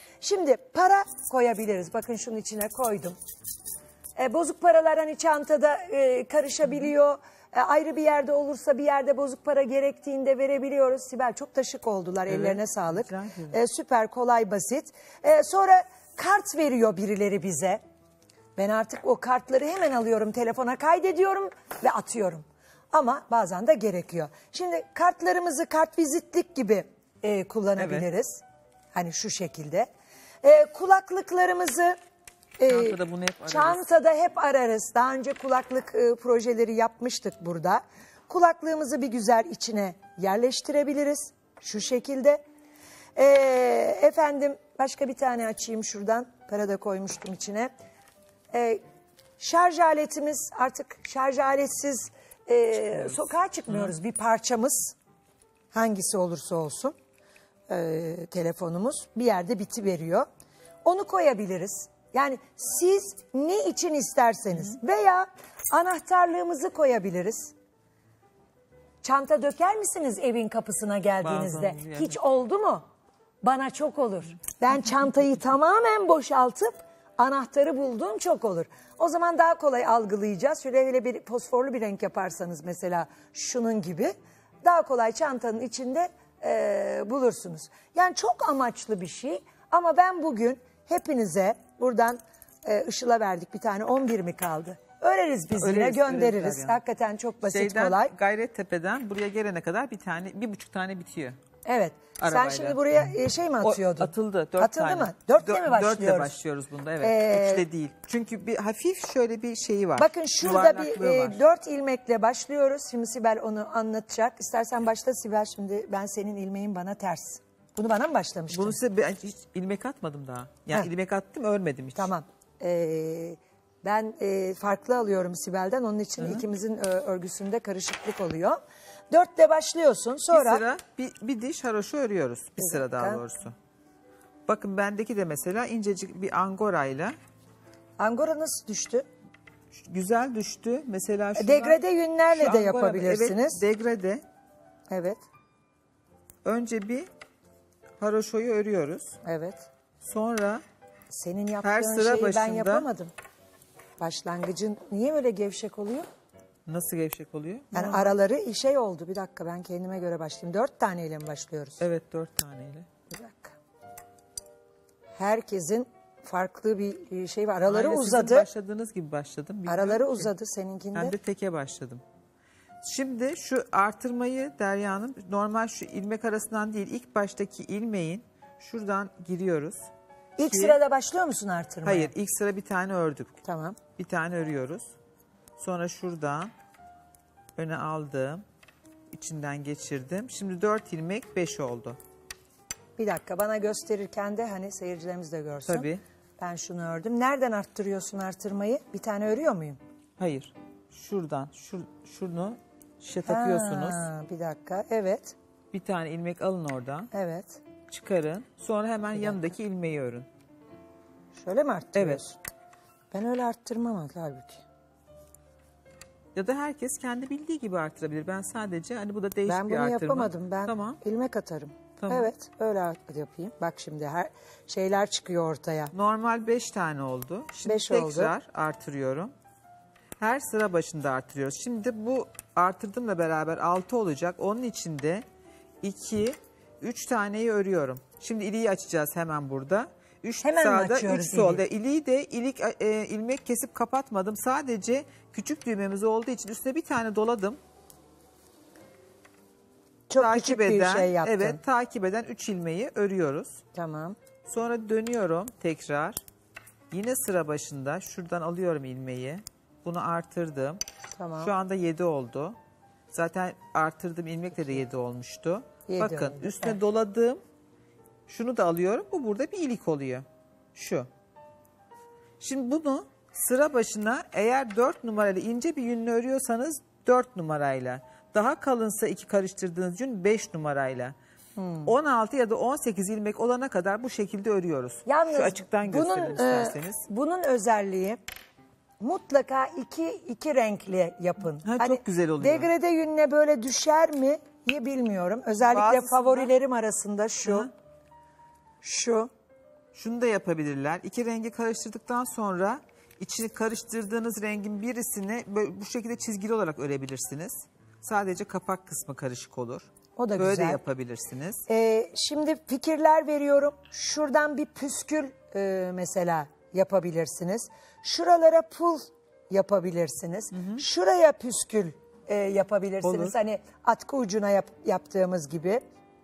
Şimdi para koyabiliriz. Bakın şunun içine koydum. E, bozuk paralar hani çantada e, karışabiliyor. E, ayrı bir yerde olursa bir yerde bozuk para gerektiğinde verebiliyoruz. Sibel çok da şık oldular ellerine sağlık. E, süper kolay basit. E, sonra kart veriyor birileri bize. Ben artık o kartları hemen alıyorum telefona kaydediyorum ve atıyorum. Ama bazen de gerekiyor. Şimdi kartlarımızı kartvizitlik gibi e, kullanabiliriz. Hani şu şekilde. E, kulaklıklarımızı e, Çantada bunu hep ararız. Çantada hep ararız. Daha önce kulaklık e, projeleri yapmıştık burada. Kulaklığımızı bir güzel içine yerleştirebiliriz. Şu şekilde. E, efendim başka bir tane açayım şuradan. Para da koymuştum içine. E, şarj aletimiz artık şarj aletsiz e, sokağa çıkmıyoruz. Bir parçamız hangisi olursa olsun e, telefonumuz bir yerde biti veriyor. Onu koyabiliriz. Yani siz ne için isterseniz veya anahtarlığımızı koyabiliriz. Çanta döker misiniz evin kapısına geldiğinizde? Bazen yani. Hiç oldu mu? Bana çok olur. Ben çantayı tamamen boşaltıp anahtarı bulduğum çok olur. O zaman daha kolay algılayacağız. Şöyle öyle bir fosforlu bir renk yaparsanız mesela şunun gibi daha kolay çantanın içinde eee, bulursunuz. Yani çok amaçlı bir şey ama ben bugün hepinize buradan eee Işıl'a verdik bir tane 11 mi kaldı? Öreriz biz yine Öreriz, göndeririz. öreriz. Hakikaten çok basit Şeyden, kolay. Gayrettepe'den buraya gelene kadar bir tane, bir buçuk tane bitiyor. Evet. Sen Arabayla. şimdi buraya e, şey mi O atıyordun? atıldı. Dört Atıldı tane. mı? Dörtle Dör- mi başlıyoruz? Dörtle başlıyoruz bunda evet. Ee, Üçte değil. Çünkü bir hafif şöyle bir şeyi var. Bakın şurada bir e, dört ilmekle başlıyoruz. Şimdi Sibel onu anlatacak. İstersen başla Sibel şimdi ben senin ilmeğin bana ters. Bunu bana mı başlamıştın? Bunu size ben hiç ilmek atmadım daha. Yani Heh. ilmek attım örmedim hiç. Tamam. Ee, ben e, farklı alıyorum Sibel'den. Onun için ikimizin e, örgüsünde karışıklık oluyor. Dörtle başlıyorsun. Sonra Bir sıra bir, bir diş haroşa örüyoruz. Bir, sıra daha doğrusu. Bakın bendeki de mesela incecik bir angorayla Angora nasıl düştü? güzel düştü. Mesela şuna- Degrade yünlerle şu de angora- yapabilirsiniz. Evet, degrade. Evet. Önce bir haroşoyu örüyoruz. Evet. Sonra Senin yaptığın sıra şeyi ben başında- yapamadım. Başlangıcın niye böyle gevşek oluyor? Nasıl gevşek oluyor? Yani araları şey oldu. Bir dakika ben kendime göre başlayayım. Dört taneyle mi başlıyoruz? Evet dört taneyle. Bir dakika. Herkesin farklı bir şey var. Araları Aynı sizin uzadı. başladığınız gibi başladım. Bilmiyorum Araları ki. uzadı seninkinde. Ben de teke başladım. Şimdi şu artırmayı Derya Hanım normal şu ilmek arasından değil ilk baştaki ilmeğin şuradan giriyoruz. İlk ki- sırada başlıyor musun artırmaya? Hayır ilk sıra bir tane ördük. Tamam. Bir tane örüyoruz. Sonra şuradan öne aldım. içinden geçirdim. Şimdi 4 ilmek 5 oldu. Bir dakika bana gösterirken de hani seyircilerimiz de görsün. Tabii. Ben şunu ördüm. Nereden arttırıyorsun artırmayı? Bir tane örüyor muyum? Hayır. Şuradan şu, şunu şişe takıyorsunuz. Ha, bir dakika. Evet. Bir tane ilmek alın oradan. Evet. Çıkarın. Sonra hemen yanındaki ilmeği örün. Şöyle mi arttırıyorsun? Evet. Ben öyle arttırmam halbuki. Ya da herkes kendi bildiği gibi artırabilir. Ben sadece hani bu da değişik Ben bir bunu artırma. yapamadım. Ben Tamam. ilmek atarım. Tamam. Evet öyle yapayım. Bak şimdi her şeyler çıkıyor ortaya. Normal 5 tane oldu. Şimdi Beş oldu. tekrar artırıyorum. Her sıra başında artırıyoruz. Şimdi bu artırdığımla beraber 6 olacak. Onun içinde 2, 3 taneyi örüyorum. Şimdi iliği açacağız hemen burada. 3 Hemen sağda, açıyoruz 3 solda. iliği? De ilik, e, ilmek kesip kapatmadım. Sadece küçük düğmemiz olduğu için üstüne bir tane doladım. Çok takip küçük eden, bir şey yaptın. evet takip eden 3 ilmeği örüyoruz. Tamam. Sonra dönüyorum tekrar. Yine sıra başında şuradan alıyorum ilmeği. Bunu artırdım. Tamam. Şu anda 7 oldu. Zaten artırdığım ilmekle de 7 olmuştu. Yedi Bakın oldu, üstüne evet. doladığım şunu da alıyorum. Bu burada bir ilik oluyor. Şu. Şimdi bunu sıra başına eğer 4 numaralı ince bir yünle örüyorsanız 4 numarayla. Daha kalınsa iki karıştırdığınız yün 5 numarayla. Hmm. 16 ya da 18 ilmek olana kadar bu şekilde örüyoruz. Yalnız Şu açıktan bunun, gösterelim isterseniz. e, bunun özelliği mutlaka iki iki renkli yapın. Hani Ha, çok güzel oluyor. Degrede yünle böyle düşer mi iyi bilmiyorum. Özellikle Bazısında- favorilerim arasında şu. Hı. Şu. Şunu da yapabilirler. İki rengi karıştırdıktan sonra içini karıştırdığınız rengin birisini böyle bu şekilde çizgili olarak örebilirsiniz. Sadece kapak kısmı karışık olur. O da Böyle güzel. de yapabilirsiniz. Ee, şimdi fikirler veriyorum. Şuradan bir püskül e, mesela yapabilirsiniz. Şuralara pul yapabilirsiniz. Şuraya püskül e, yapabilirsiniz. Olur. Hani atkı ucuna yap- yaptığımız gibi.